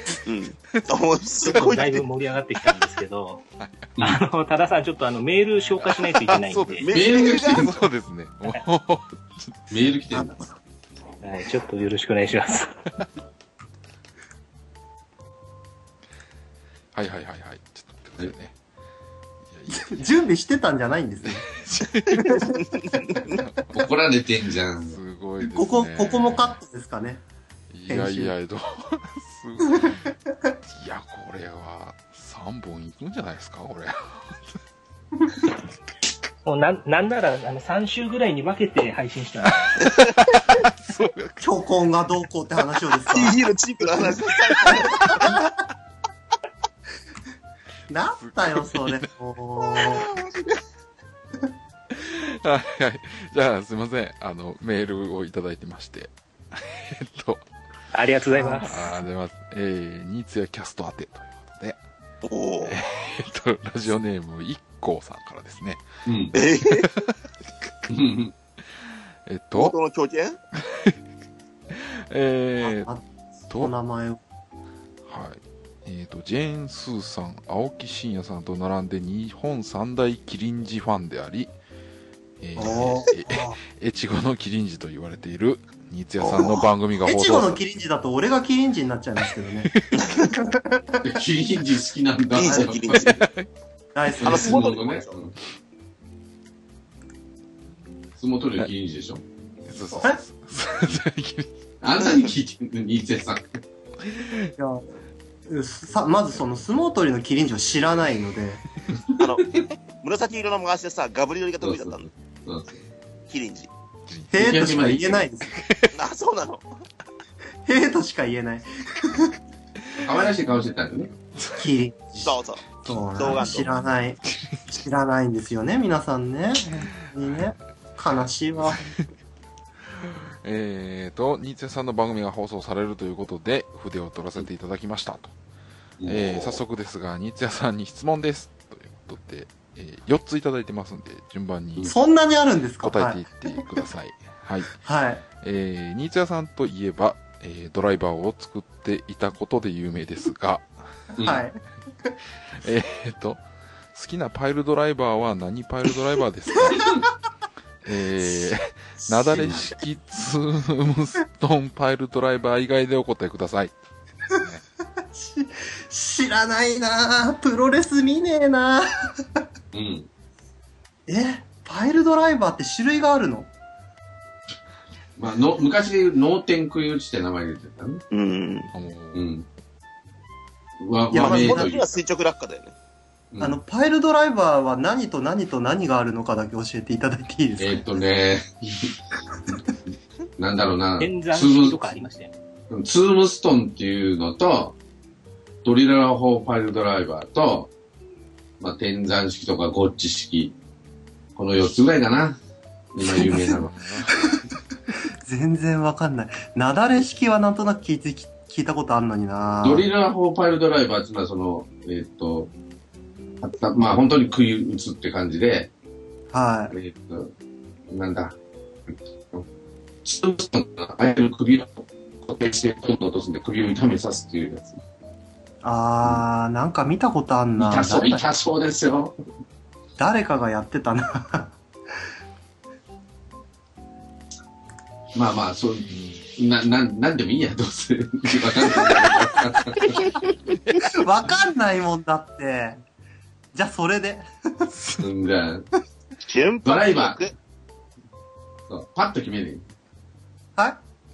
うん。あもう、すごいだないぶ盛り上がってきたんですけど、あの、多田さん、ちょっとあの、メール紹介しないといけないそんうでで、すメメールが来てんのそうですね。メール来てんだ。はい、ちょっとよろしくお願いします。はいはいはいはい。ちょっと待ってくださいね。いやい準備してたんじゃないんですね。怒られてんじゃやん。すごいですね。ここ、ここもカットですかね。いやいや、どう すごい。いや、これは3本いくんじゃないですか、これ。 もうなん、なんなら、あの、3週ぐらいに分けて配信してます。そうか虚婚がどうこうって話をです か TD のチープの話。なんだよ、それ。もはいはい。じゃあ、すいません。あの、メールをいただいてまして。えっと、 ありがとうございます。あーでは、えー、ニーツやキャスト宛てということで、おお。えっと、ラジオネーム、一光さんからですね。 うん。えー、うんえっ冒と、頭の狂犬えー、あっあと、おはい。名前を。えー、っと、ジェーン・スーさん、青木真也さんと並んで日本三大キリンジファンであり、え ーおえ越後のキリンジと言われている新津屋さんの番組が放越後送のキリンジだと俺がキリンジになっちゃいますけど ね。キリンジ好きなんだ。いいじゃん、キリンジ。大好きあでのす。相撲取りのね。うん相撲取りのキリンジでしょ。そうそうそうそうあんなに聞いてんの、ニーツェさん。いやうさまずその相撲取りのキリンジを知らないの で、あの、紫色の回しでさ、ガブリ寄りが得意だったの。そうキリンジ。へーとしか言えないです。あ、そうなの。へーとしか言えない。可愛らしい顔してたんだね。キリンそうそう。ジそう動な画ん知らない。知らないんですよね、皆さん ね。本当にね。悲しいわ。 えーと、新津屋さんの番組が放送されるということで、筆を取らせていただきましたと。えー早速ですが、新津屋さんに質問です。ということで、え4ついただいてますんで、順番にそんなにあるんですか答えはていい。ってください。はい。はい。えー、新津屋さんといえば、えードライバーを作っていたことで有名ですが、 うんはい。えっと、好きなパイルドライバーは何パイルドライバーですか えー、なだれ式ツームストンパイルドライバー以外でお答えください。し知らないなぁプロレス見ねえなぁうん。えパイルドライバーって種類があるのまあ、の昔で言う脳天食い打ちって名前出てたね。うん。あの うーん。わ、いやわめえことのい時うは。垂直落下だよね。うんあの、パイルドライバーは何と何と何があるのかだけ教えていただいていいですかえーっと ね、なんだろうな。演ツ算ー式ムとかありましたよね。ツームストンっていうのと、ドリラー法パイルドライバーと、まあ、天山式とかゴッチ式。この4つぐらいかな。今有名なの。全然わかんない。なだれ式はなんとなく聞いてき聞いた ことあるのになドリラー・フォー・パイルドライバーっていうのは、その、えーっ、と、あったまあ本当に食い打つって感じで、はえーっ、と、なんだ、スーツの相手の首を固定して、どんどん落とすんで首を痛めさすっていうやつ。い。あー、なんか見たことあんな痛そう、誰か痛そうですよ。誰かがやってたな。 まあまあ、そう、な、なん、なんでもいいや、どうせ。わかんないわかんないもんだって。じゃあそれで。うんじゃあ原ドライバ発力。そうパッと決める。はい